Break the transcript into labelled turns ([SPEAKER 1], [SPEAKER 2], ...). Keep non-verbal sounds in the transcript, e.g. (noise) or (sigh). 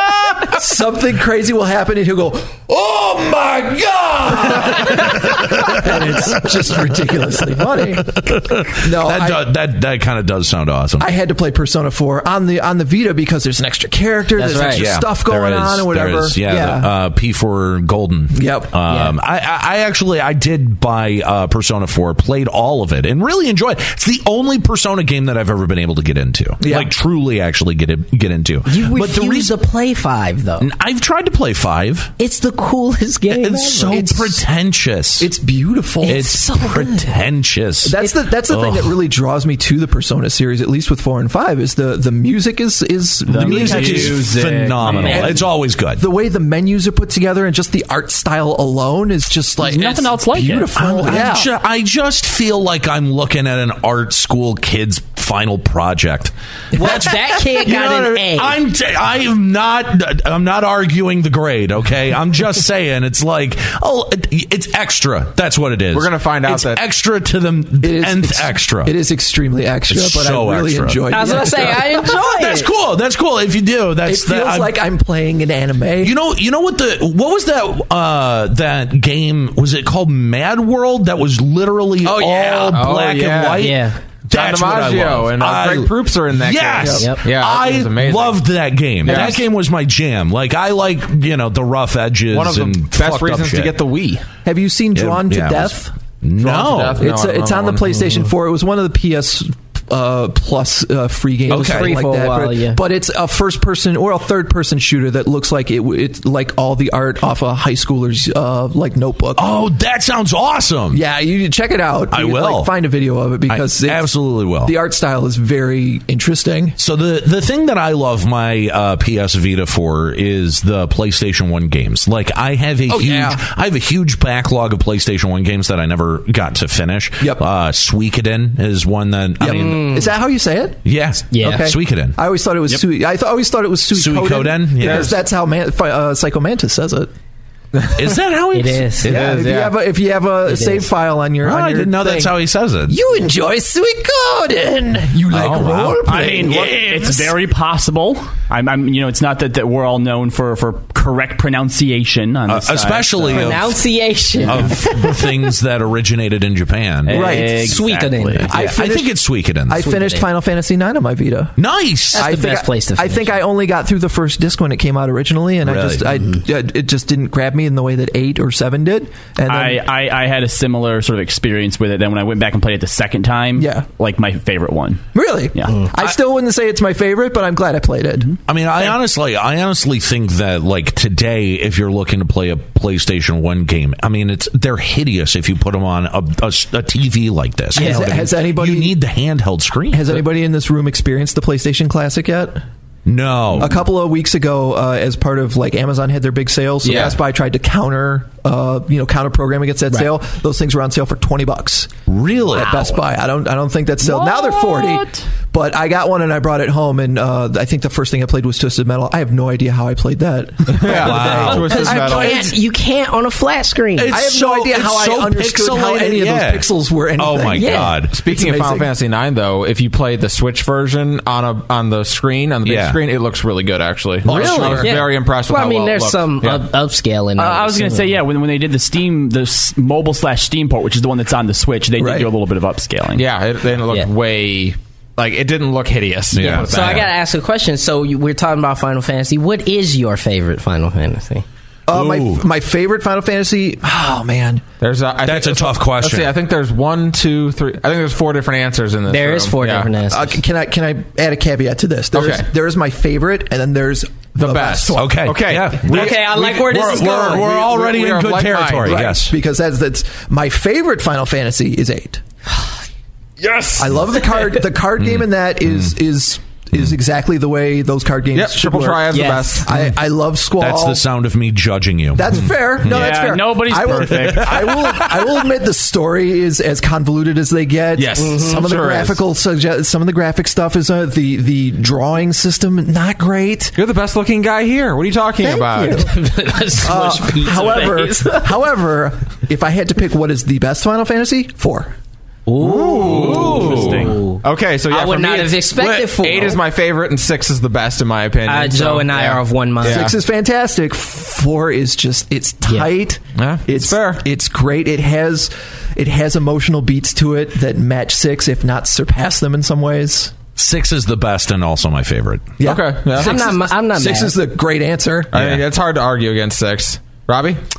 [SPEAKER 1] something crazy will happen, and he'll go, "Oh my god!" and it's just ridiculously funny. No,
[SPEAKER 2] that,
[SPEAKER 1] I-
[SPEAKER 2] do- that that kind of does sound awesome.
[SPEAKER 1] I had to play Persona 4 on the on the Vita because there's an extra character,
[SPEAKER 3] That's
[SPEAKER 1] there's
[SPEAKER 3] right.
[SPEAKER 1] extra
[SPEAKER 3] Yeah,
[SPEAKER 1] stuff
[SPEAKER 2] there
[SPEAKER 1] going
[SPEAKER 2] is,
[SPEAKER 1] on or whatever.
[SPEAKER 2] There is, yeah, the, uh, P4 Golden.
[SPEAKER 1] Yep.
[SPEAKER 2] Um, I, I, I actually I did buy uh, Persona 4, played all of it, and really enjoyed. it. It's the only Persona game that I've ever been able to get into.
[SPEAKER 1] Yeah.
[SPEAKER 2] Like truly, actually get it, get into.
[SPEAKER 3] You
[SPEAKER 2] but the
[SPEAKER 3] refuse
[SPEAKER 2] reason
[SPEAKER 3] to play five though.
[SPEAKER 2] I've tried to play five,
[SPEAKER 3] It's the coolest game. ever.
[SPEAKER 2] it's so pretentious.
[SPEAKER 1] it's beautiful.
[SPEAKER 2] it's
[SPEAKER 3] so good.
[SPEAKER 2] pretentious.
[SPEAKER 1] that's the that's the thing that really draws me to the Persona series, at least with four and five, is the the music is is
[SPEAKER 2] the
[SPEAKER 1] really
[SPEAKER 2] music
[SPEAKER 1] catchy.
[SPEAKER 2] is phenomenal.
[SPEAKER 4] man.
[SPEAKER 2] It's always good.
[SPEAKER 1] the way the menus are put together and just the art style alone is just like
[SPEAKER 4] There's nothing
[SPEAKER 1] it's
[SPEAKER 4] else like it.
[SPEAKER 1] beautiful.
[SPEAKER 2] I'm- I'm
[SPEAKER 1] yeah.
[SPEAKER 2] ju- I just feel like I'm looking at an art school kid's final project.
[SPEAKER 3] Well, that
[SPEAKER 2] (laughs)
[SPEAKER 3] kid
[SPEAKER 2] You know
[SPEAKER 3] got
[SPEAKER 2] what
[SPEAKER 3] an
[SPEAKER 2] I
[SPEAKER 3] A.
[SPEAKER 2] mean? I'm t- I am not I'm not arguing the grade, okay? I'm just (laughs) saying it's like oh it- it's extra. That's what it is.
[SPEAKER 5] We're gonna find out
[SPEAKER 2] it's
[SPEAKER 5] that-
[SPEAKER 2] extra to the nth
[SPEAKER 1] ex-
[SPEAKER 2] extra.
[SPEAKER 1] It is extremely extra,
[SPEAKER 2] It's
[SPEAKER 1] but
[SPEAKER 2] so
[SPEAKER 1] I really
[SPEAKER 2] extra.
[SPEAKER 1] enjoyed
[SPEAKER 3] I was
[SPEAKER 1] it.
[SPEAKER 3] gonna say I enjoy
[SPEAKER 2] That's
[SPEAKER 3] it.
[SPEAKER 2] cool. That's cool. If you do,
[SPEAKER 1] it
[SPEAKER 2] that's
[SPEAKER 1] feels
[SPEAKER 2] that, I'm-
[SPEAKER 1] like I'm playing an anime.
[SPEAKER 2] You know, you know what the what was that uh that game was it called Mad World that was literally
[SPEAKER 5] Oh, yeah.
[SPEAKER 2] all
[SPEAKER 5] Oh,
[SPEAKER 2] black and
[SPEAKER 5] yeah.
[SPEAKER 2] white?
[SPEAKER 3] Yeah.
[SPEAKER 5] John
[SPEAKER 2] That's what I
[SPEAKER 5] DiMaggio
[SPEAKER 2] love.
[SPEAKER 5] and, uh,
[SPEAKER 2] I-
[SPEAKER 5] Greg Proops are in that game.
[SPEAKER 2] Yes,
[SPEAKER 5] Yep. Yeah, that
[SPEAKER 2] I
[SPEAKER 5] game's amazing.
[SPEAKER 2] loved that game.
[SPEAKER 5] Yes.
[SPEAKER 2] That game was my jam. Like I like you know the rough edges.
[SPEAKER 5] (laughs) One of the
[SPEAKER 2] and fucked
[SPEAKER 5] best
[SPEAKER 2] up
[SPEAKER 5] reasons to
[SPEAKER 2] shit.
[SPEAKER 5] get the Wii.
[SPEAKER 1] Have you seen
[SPEAKER 2] Yeah,
[SPEAKER 1] Drawn
[SPEAKER 2] yeah,
[SPEAKER 1] to
[SPEAKER 2] it was-
[SPEAKER 1] Death?
[SPEAKER 2] no.
[SPEAKER 5] Drawn to Death.
[SPEAKER 1] it's
[SPEAKER 5] No, I don't
[SPEAKER 1] it's
[SPEAKER 5] know
[SPEAKER 1] on the
[SPEAKER 5] one.
[SPEAKER 1] PlayStation 4. It was one of the PS uh, Plus uh, free games,
[SPEAKER 2] Okay.
[SPEAKER 1] something
[SPEAKER 2] Free
[SPEAKER 1] like
[SPEAKER 3] for a
[SPEAKER 1] that.
[SPEAKER 3] while,
[SPEAKER 1] but,
[SPEAKER 3] yeah.
[SPEAKER 1] but it's a first person or a third person shooter that looks like it. w- It's like all the art off a high schooler's uh, like notebook.
[SPEAKER 2] Oh, that sounds awesome.
[SPEAKER 1] Yeah, you you check it out.
[SPEAKER 2] I
[SPEAKER 1] You, like,
[SPEAKER 2] will.
[SPEAKER 1] find a video of it
[SPEAKER 2] I
[SPEAKER 1] because it's-
[SPEAKER 2] absolutely will.
[SPEAKER 1] The art style is very interesting.
[SPEAKER 2] So the the thing that I love my uh, PS Vita for is the PlayStation One games. Like I have a
[SPEAKER 1] Oh,
[SPEAKER 2] huge
[SPEAKER 1] yeah.
[SPEAKER 2] I have a huge backlog of PlayStation One games that I never got to finish.
[SPEAKER 1] Yep.
[SPEAKER 2] Uh, Suikoden is one that I
[SPEAKER 1] Yep.
[SPEAKER 3] Hmm.
[SPEAKER 2] mean.
[SPEAKER 1] Is that how you say it?
[SPEAKER 2] Yes.
[SPEAKER 3] Yeah. Okay.
[SPEAKER 2] Suikoden.
[SPEAKER 1] I always thought it was Sui. I th- always thought it was Suikoden,
[SPEAKER 2] Suikoden? Yeah.
[SPEAKER 1] because that's how man- fi- uh, Psycho Mantis says it.
[SPEAKER 2] Is that how
[SPEAKER 3] It is.
[SPEAKER 1] yeah,
[SPEAKER 5] is,
[SPEAKER 1] if you
[SPEAKER 5] yeah.
[SPEAKER 1] have a, if you have a save
[SPEAKER 3] is.
[SPEAKER 1] file on your,
[SPEAKER 2] Oh,
[SPEAKER 1] (laughs) on
[SPEAKER 2] I
[SPEAKER 1] your
[SPEAKER 2] didn't know
[SPEAKER 1] thing.
[SPEAKER 2] that's how he says it.
[SPEAKER 1] You enjoy Suikoden. You like
[SPEAKER 2] Oh, wow.
[SPEAKER 1] role
[SPEAKER 4] I
[SPEAKER 1] playing.
[SPEAKER 4] mean, it's very possible. I'm, I'm, you know, it's not that, that we're all known for, for correct pronunciation on
[SPEAKER 2] Uh,
[SPEAKER 4] this side,
[SPEAKER 2] especially
[SPEAKER 4] so-
[SPEAKER 2] of,
[SPEAKER 3] Pronunciation.
[SPEAKER 2] of
[SPEAKER 1] (laughs)
[SPEAKER 2] things that originated in Japan.
[SPEAKER 1] Right.
[SPEAKER 3] Suikoden.
[SPEAKER 4] Exactly.
[SPEAKER 2] I,
[SPEAKER 1] I
[SPEAKER 2] I
[SPEAKER 1] finished-
[SPEAKER 2] think it's Suikoden.
[SPEAKER 1] I finished
[SPEAKER 3] Suikoden.
[SPEAKER 1] Final Fantasy IX on my Vita.
[SPEAKER 2] nice.
[SPEAKER 3] That's
[SPEAKER 1] I
[SPEAKER 3] the
[SPEAKER 1] think
[SPEAKER 3] best
[SPEAKER 1] I-
[SPEAKER 3] place to
[SPEAKER 1] I
[SPEAKER 3] finish
[SPEAKER 1] think I only got through the first disc when it came out originally, and I
[SPEAKER 2] Really?
[SPEAKER 1] just I I- it just didn't grab me in the way that eight or seven did. And then,
[SPEAKER 4] I, I, I had a similar sort of experience with it. Then when I went back and played it the second time,
[SPEAKER 1] Yeah.
[SPEAKER 4] like my favorite one.
[SPEAKER 1] really,
[SPEAKER 4] Yeah. Mm.
[SPEAKER 1] I still wouldn't say it's my favorite, but I'm glad I played it.
[SPEAKER 2] I mean, I honestly, I honestly think that like today, if you're looking to play a PlayStation One game, I mean, it's they're hideous if you put them on a, a s- a TV like this. You
[SPEAKER 1] Has-
[SPEAKER 2] know what I mean?
[SPEAKER 1] has anybody-
[SPEAKER 2] You need the handheld screen.
[SPEAKER 1] Has anybody in this room experienced the PlayStation Classic yet?
[SPEAKER 2] no.
[SPEAKER 1] A couple of weeks ago, uh, as part of like Amazon had their big sale, so
[SPEAKER 5] Yeah.
[SPEAKER 1] Best Buy tried to counter, uh, you know, counter program against that sale. Those things were on sale for twenty bucks.
[SPEAKER 2] Really?
[SPEAKER 1] At Best Buy, I don't, I don't think that's sale. Now they're forty, but I got one and I brought it home, and uh, I think the first thing I played was Twisted Metal. I have no idea how I played
[SPEAKER 2] (laughs)
[SPEAKER 1] that.
[SPEAKER 2] Wow.
[SPEAKER 5] Twisted
[SPEAKER 3] You
[SPEAKER 5] Metal.
[SPEAKER 3] can't, you can't on a flat screen.
[SPEAKER 2] It's
[SPEAKER 1] I have
[SPEAKER 2] so-
[SPEAKER 1] no idea how
[SPEAKER 2] it's so
[SPEAKER 1] I understood how
[SPEAKER 2] pixelated,
[SPEAKER 1] any
[SPEAKER 2] yeah.
[SPEAKER 1] of those pixels were anything.
[SPEAKER 2] Oh my
[SPEAKER 3] Yeah.
[SPEAKER 2] god!
[SPEAKER 5] Speaking of
[SPEAKER 1] It's
[SPEAKER 5] Final Fantasy
[SPEAKER 1] amazing.
[SPEAKER 5] IX, though, if you play the Switch version on a on the screen on the big
[SPEAKER 2] Yeah.
[SPEAKER 5] screen, it looks really good. Actually,
[SPEAKER 1] really?
[SPEAKER 5] I was
[SPEAKER 3] Yeah.
[SPEAKER 5] very impressed.
[SPEAKER 3] Well,
[SPEAKER 5] with
[SPEAKER 3] I
[SPEAKER 5] how
[SPEAKER 3] mean,
[SPEAKER 5] well it
[SPEAKER 3] there's
[SPEAKER 5] looked.
[SPEAKER 3] some
[SPEAKER 5] Yeah.
[SPEAKER 3] up, upscaling.
[SPEAKER 4] Uh, I was going to say, yeah, when, when they did the Steam, the s- mobile slash Steam port, which is the one that's on the Switch, they
[SPEAKER 1] Right.
[SPEAKER 4] did do a little bit of upscaling.
[SPEAKER 5] Yeah, it, and it looked
[SPEAKER 3] Yeah.
[SPEAKER 5] way like it didn't look hideous.
[SPEAKER 2] Yeah.
[SPEAKER 3] So I got to ask a question. So you, we're talking about Final Fantasy. What is your favorite Final Fantasy?
[SPEAKER 1] Uh, my,
[SPEAKER 2] Ooh.
[SPEAKER 1] my favorite Final Fantasy. Oh man,
[SPEAKER 5] There's a, I think
[SPEAKER 2] That's a
[SPEAKER 5] there's-
[SPEAKER 2] tough question.
[SPEAKER 5] Let's see, I think there's one, two, three. I think there's four different answers in this.
[SPEAKER 3] There
[SPEAKER 5] room.
[SPEAKER 3] is four
[SPEAKER 5] Yeah.
[SPEAKER 3] different answers.
[SPEAKER 1] Uh,
[SPEAKER 3] (laughs)
[SPEAKER 1] can I can I add a caveat to this? There's
[SPEAKER 5] Okay.
[SPEAKER 1] there's my favorite, and then there's the,
[SPEAKER 5] best.
[SPEAKER 1] one.
[SPEAKER 2] Okay.
[SPEAKER 5] Okay.
[SPEAKER 2] Yeah.
[SPEAKER 5] We-
[SPEAKER 3] Okay, I like where this
[SPEAKER 2] we're,
[SPEAKER 3] is
[SPEAKER 2] we're,
[SPEAKER 3] going.
[SPEAKER 2] we're
[SPEAKER 5] We-
[SPEAKER 2] already
[SPEAKER 5] we- we
[SPEAKER 2] in
[SPEAKER 5] are
[SPEAKER 2] good
[SPEAKER 5] like mine,
[SPEAKER 2] territory.
[SPEAKER 5] right.
[SPEAKER 2] Yes.
[SPEAKER 1] because that's that's my favorite Final Fantasy is eight. yes, I love the card. The card game in that is is is exactly the way those card games.
[SPEAKER 5] Yep,
[SPEAKER 1] should
[SPEAKER 5] Triple
[SPEAKER 1] work.
[SPEAKER 5] Triad's
[SPEAKER 3] Yes.
[SPEAKER 5] the best.
[SPEAKER 1] I, I love Squall.
[SPEAKER 2] That's the sound of me judging you.
[SPEAKER 1] That's fair. No, that's
[SPEAKER 4] Yeah,
[SPEAKER 1] fair.
[SPEAKER 4] nobody's
[SPEAKER 1] I will, (laughs)
[SPEAKER 4] perfect.
[SPEAKER 1] I will. I will admit the story is as convoluted as they get.
[SPEAKER 2] Yes. Mhm.
[SPEAKER 1] some of the
[SPEAKER 5] Sure is.
[SPEAKER 1] graphical sugge- some of the graphic stuff is uh, the the drawing system not great.
[SPEAKER 5] You're the best looking guy here. What are you talking
[SPEAKER 1] Thank
[SPEAKER 5] about?
[SPEAKER 1] you. Uh,
[SPEAKER 4] Smush pizza
[SPEAKER 1] however,
[SPEAKER 4] face.
[SPEAKER 1] however, if I had to pick what is the best Final Fantasy, four.
[SPEAKER 3] Ooh.
[SPEAKER 5] Okay, so yeah,
[SPEAKER 3] I would
[SPEAKER 5] for me,
[SPEAKER 3] not have
[SPEAKER 5] it's
[SPEAKER 3] expected
[SPEAKER 5] split.
[SPEAKER 3] four.
[SPEAKER 5] Eight is my favorite, and six is the best in my opinion.
[SPEAKER 3] Uh, Joe
[SPEAKER 5] so,
[SPEAKER 3] and I
[SPEAKER 5] yeah.
[SPEAKER 3] are of one mind.
[SPEAKER 5] Yeah.
[SPEAKER 1] Six is fantastic. Four is just it's
[SPEAKER 3] Yeah.
[SPEAKER 1] tight.
[SPEAKER 5] Yeah,
[SPEAKER 1] it's
[SPEAKER 5] it's fair.
[SPEAKER 1] It's great. It has it has emotional beats to it that match six, if not surpass them in some ways.
[SPEAKER 2] Six is the best and also my favorite.
[SPEAKER 1] Yeah.
[SPEAKER 5] Okay, yeah.
[SPEAKER 3] I'm not. mu- I'm not.
[SPEAKER 1] Six
[SPEAKER 3] mad.
[SPEAKER 1] is the great answer.
[SPEAKER 5] I think it's hard to argue against six. Robbie?